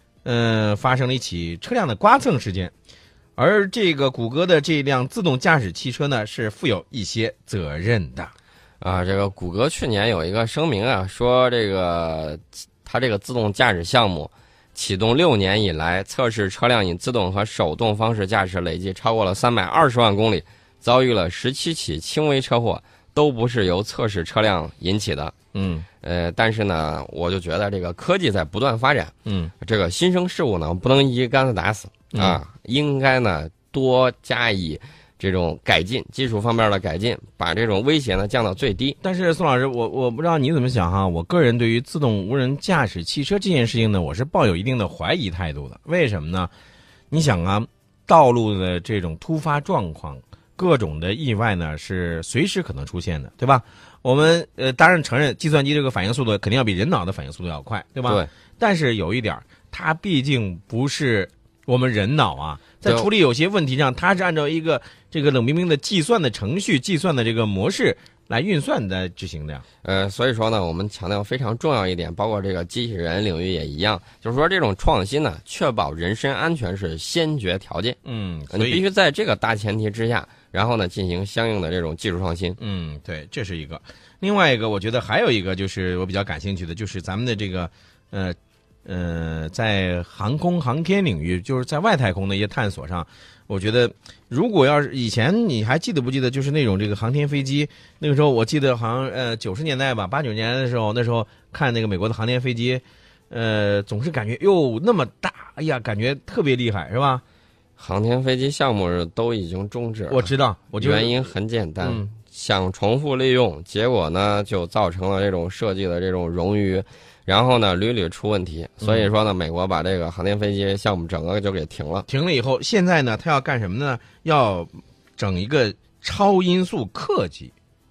呃，发生了一起车辆的刮蹭事件，而这个谷歌的这辆自动驾驶汽车呢是负有一些责任的。啊，这个谷歌去年有一个声明啊，说这个它这个自动驾驶项目启动六年以来，测试车辆以自动和手动方式驾驶累计超过了三百二十万公里，遭遇了十七起轻微车祸，都不是由测试车辆引起的。嗯呃，但是呢，我就觉得这个科技在不断发展，嗯，这个新生事物呢，不能一竿子打死啊，应该呢多加以这种改进，技术方面的改进，把这种威胁呢降到最低。但是宋老师，我我不知道你怎么想哈，我个人对于自动无人驾驶汽车这件事情呢，我是抱有一定的怀疑态度的。为什么呢？你想啊，道路的这种突发状况，各种的意外呢，是随时可能出现的，对吧？我们呃，当然承认计算机这个反应速度肯定要比人脑的反应速度要快，对吧？对，但是有一点儿，它毕竟不是我们人脑啊，在对处理有些问题上，它是按照一个这个冷冰冰的计算的程序、计算的这个模式来运算来执行的呀。呃，所以说呢，我们强调非常重要一点，包括这个机器人领域也一样，就是说这种创新呢，确保人身安全是先决条件。嗯，呃所你必以须在这个大前提之下，然后呢进行相应的这种技术创新。嗯，对，这是一个。另外一个，我觉得还有一个就是我比较感兴趣的，就是咱们的这个呃呃，在航空航天领域，就是在外太空的一些探索上，我觉得如果要是以前你还记得不记得，就是那种这个航天飞机，那个时候我记得好像呃九十年代吧，八九年的时候，那时候看那个美国的航天飞机，呃，总是感觉哟那么大，哎呀，感觉特别厉害，是吧？航天飞机项目都已经终止了，我知道，我就原因很简单，嗯想重复利用，结果呢就造成了这种设计的这种冗余，然后呢屡屡出问题。所嗯以说呢，美国把这个航天飞机项目整个就给停了。停了以后，现在呢，他要干什么呢？要整一个超音速客机。